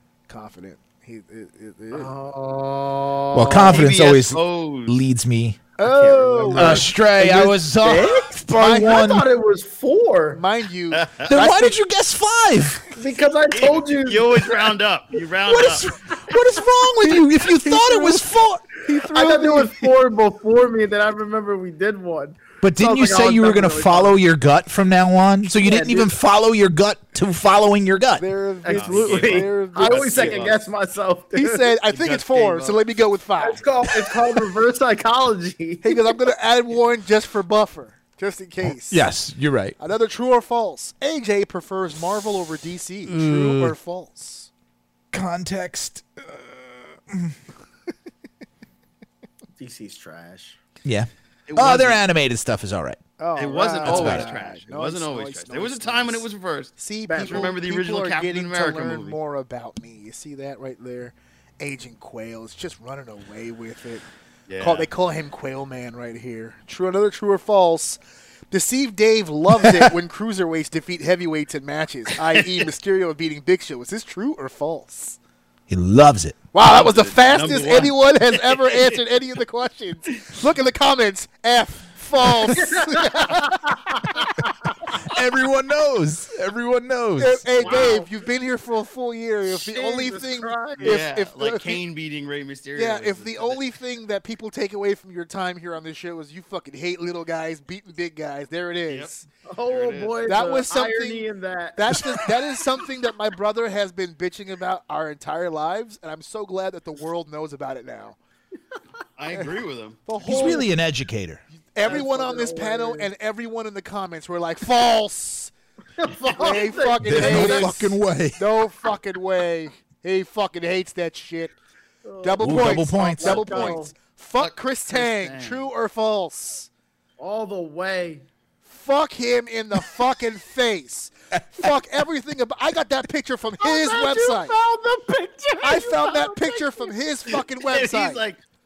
Confident. He. It, it, it. Oh, Well, confidence PBS always O's. leads me oh, astray. I was off by I one. thought it was four mind you, Then why did you guess five? because I told you. You always round up. You round What up. is what is wrong with you? If you thought it was four, I thought there was four before me that I remember we did one. but didn't Sounds you like I say was you were gonna definitely follow your gut from now on? So you didn't dude. even follow your gut to following your gut. there have been, Absolutely. there have I been- always second guess myself. Dude. He said, "I think got it's four, gave so up. let me go with five. "It's called it's called reverse psychology." He goes, "I'm gonna add one just for buffer, just in case." Yes, you're right. Another true or false? AJ prefers Marvel over DC. Mm. True or false? Context. DC's trash. Yeah. It Oh, their wasn't- animated stuff is all right. Oh, It wasn't right. always trash. It Nice, wasn't always nice, trash. nice, There was a time when it nice. was reversed. See, Bad. people, Remember the people original are Captain getting America to learn movie. more about me. You see that right there? Agent Quail is just running away with it. Yeah. Call, they call him Quail Man right here. True, another true or false? Deceived Dave loves it when cruiserweights defeat heavyweights in matches, i.e., Mysterio beating Big Show. Is this true or false? He loves it. Wow, that was the Number fastest one. anyone has ever answered any of the questions. Look in the comments. F false. Everyone knows. Everyone knows. hey Dave, you've been here for a full year. If the only Jesus thing, Christ. if, yeah, if like if- Kane beating Ray Mysterio. yeah, was if the only thing that people take away from your time here on this show is you fucking hate little guys beating big guys, there it is. Oh boy, That the was something- irony in that. That's the, that is something that my brother has been bitching about our entire lives, and I'm so glad that the world knows about it now. I agree with him. The He's whole- really an educator. everyone on fucking this panel hilarious. and everyone in the comments were like false. They fucking There's hate no it. fucking way. No fucking way. He fucking hates that shit. Oh. Double Ooh, points. double points. Double Let's go. points. Fuck Chris Chris Tang. Tang. True or false? all the way. Fuck him in the fucking face. Fuck everything about. I got that picture from his website. found the picture. I found that picture from his fucking And he's website. like,